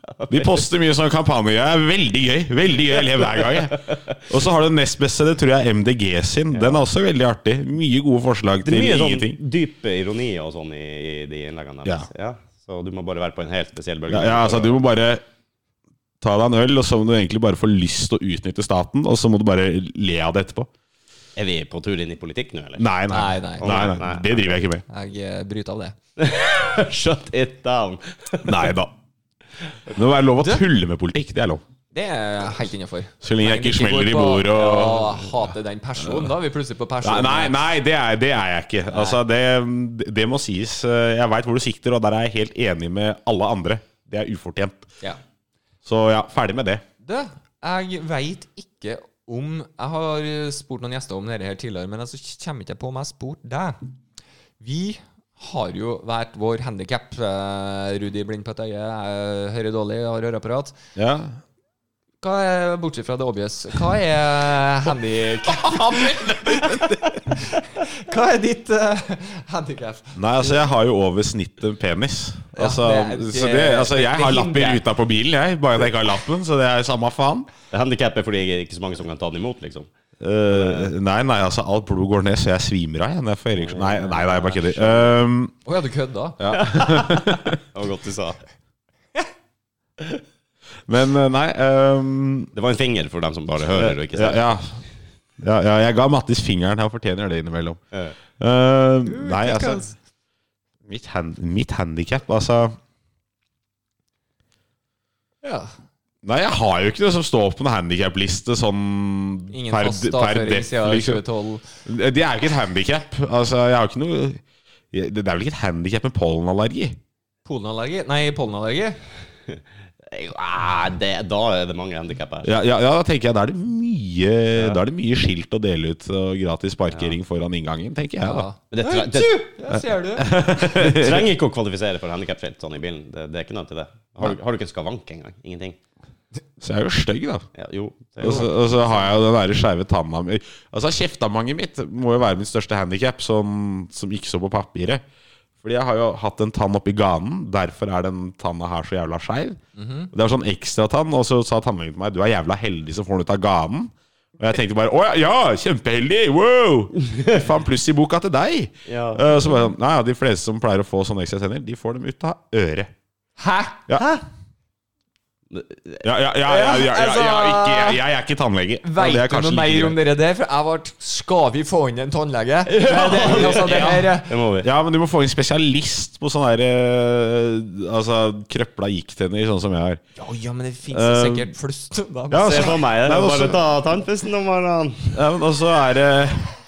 Vi poster mye sånne kampanjer. Det er veldig gøy. Veldig gøy. Jeg ler hver gang. jeg. Og så har du den nest beste, det tror jeg er MDG sin. Den er også veldig artig. Mye gode forslag Det til er mye ingenting. sånn dyp ironi og sånn i, i de innleggene deres. Ja. Så du må bare være på en helt spesiell bølge. Ja, ja, altså Du må bare ta deg en øl, og så må du egentlig bare få lyst til å utnytte staten, og så må du bare le av det etterpå. Er vi på tur inn i politikk nå, eller? Nei, nei. Nei, nei. nei, nei. Det driver jeg ikke med. Jeg eh, bryter av det. Shut it down! Nei da. Det må være lov å tulle med politikk. Det er lov. Det er helt innafor. Så lenge jeg ikke smeller i bordet og- og Hater den personen. Da er vi plutselig på Nei, personen. nei, nei det, er, det er jeg ikke. Altså, det, det må sies. Eh, Jeg veit hvor du sikter, og der er jeg helt enig med alle andre. Det er ufortjent. Ja. Så ja, ferdig med det. Du, jeg veit ikke om Jeg har spurt noen gjester om dette her tidligere, men altså kommer ikke jeg på om jeg har spurt deg. Vi har jo hvert vår handikap. Rudi blind på et øye, jeg hører dårlig, jeg har høreapparat. Ja. Hva er, bortsett fra det obvious, hva er handikap? Hva er ditt uh, handikap? Nei, altså, jeg har jo over snittet penis. Ja, Altså, det er- så det, altså, det- jeg det har lapp i hindrer. ruta på bilen, jeg. Bare at jeg ikke har lappen, så det er samme faen. Handikap er fordi det er ikke så mange som kan ta den imot, liksom. Eh, nei, nei, altså, alt blod går ned, så jeg svimer av. jeg når jeg får ereksjon. Nei, nei, nei, jeg bare kødder. Um, Å ja, du kødda? Det var godt du sa. men eh, nei um, Det var en finger for dem som bare hører og ikke ja, ser. Eh, ja. Ja, ja, jeg ga Mattis fingeren. Han fortjener det innimellom. Ja. Eh, nei, altså Mitt, hand, mitt handikap, altså Ja. Nei, jeg har jo ikke det som står på en handikapliste sånn Ingen per, fast per avføring def, siden liksom. 2012. Det er jo ikke et handikap. Altså, jeg har ikke noe Det er vel ikke et handikap med pollenallergi? Polenallergi? Nei, pollenallergi. Ja, ah, det, da er det mange handikap her. Ja, ja, ja, da tenker jeg da er det mye Da er det mye skilt å dele ut og gratis parkering foran inngangen, tenker jeg. da Ja. Men det Oi, tre- det- tju! Ja, ser du? Du trenger ikke å kvalifisere for handikapskilt sånn i bilen. Det, det er ikke noe til det. Har, du- har du ikke en skavank engang? Ingenting? Så jeg er jo stygg, da. Ja, jo. Det er Og så, jo. og så har jeg jo den derre skeive tanna mi Altså, kjeftamanget mitt må jo være mitt største handikap, som, som ikke så på papiret. Fordi jeg har jo hatt en tann oppi ganen, derfor er den tanna her så jævla skeiv. Mhm. Det er sånn ekstratann, og så sa tannlegen til meg Du er jævla heldig som får den ut av ganen. Og jeg tenkte bare å ja, ja, kjempeheldig! Wow! Faen, pluss i boka til deg! Ja. Eh, Så bare sånn Nei, ja, de fleste som pleier å få sånne ekstra tenner, de får dem ut av øret. Hæ? Ja. Ja, ja, ja, ja, ja, ja, ja, altså- ikke, jeg, jeg er ikke tannlege. Ja, det Veit er du kanskje noe mer like greit. om dere der? For jeg ble Skal vi få inn en tannlege? Ja, det, altså, det her, Det må vi. Ja, men du må få en spesialist på sånne der, eh, altså, krøpla gikktenner, sånn som jeg har. ja, ja, men det fins jo sikkert flust om dem. Um, Ja, Se altså, på meg. Nei, Det er også- bare å ta tannpusten om morgenen. ja, men også er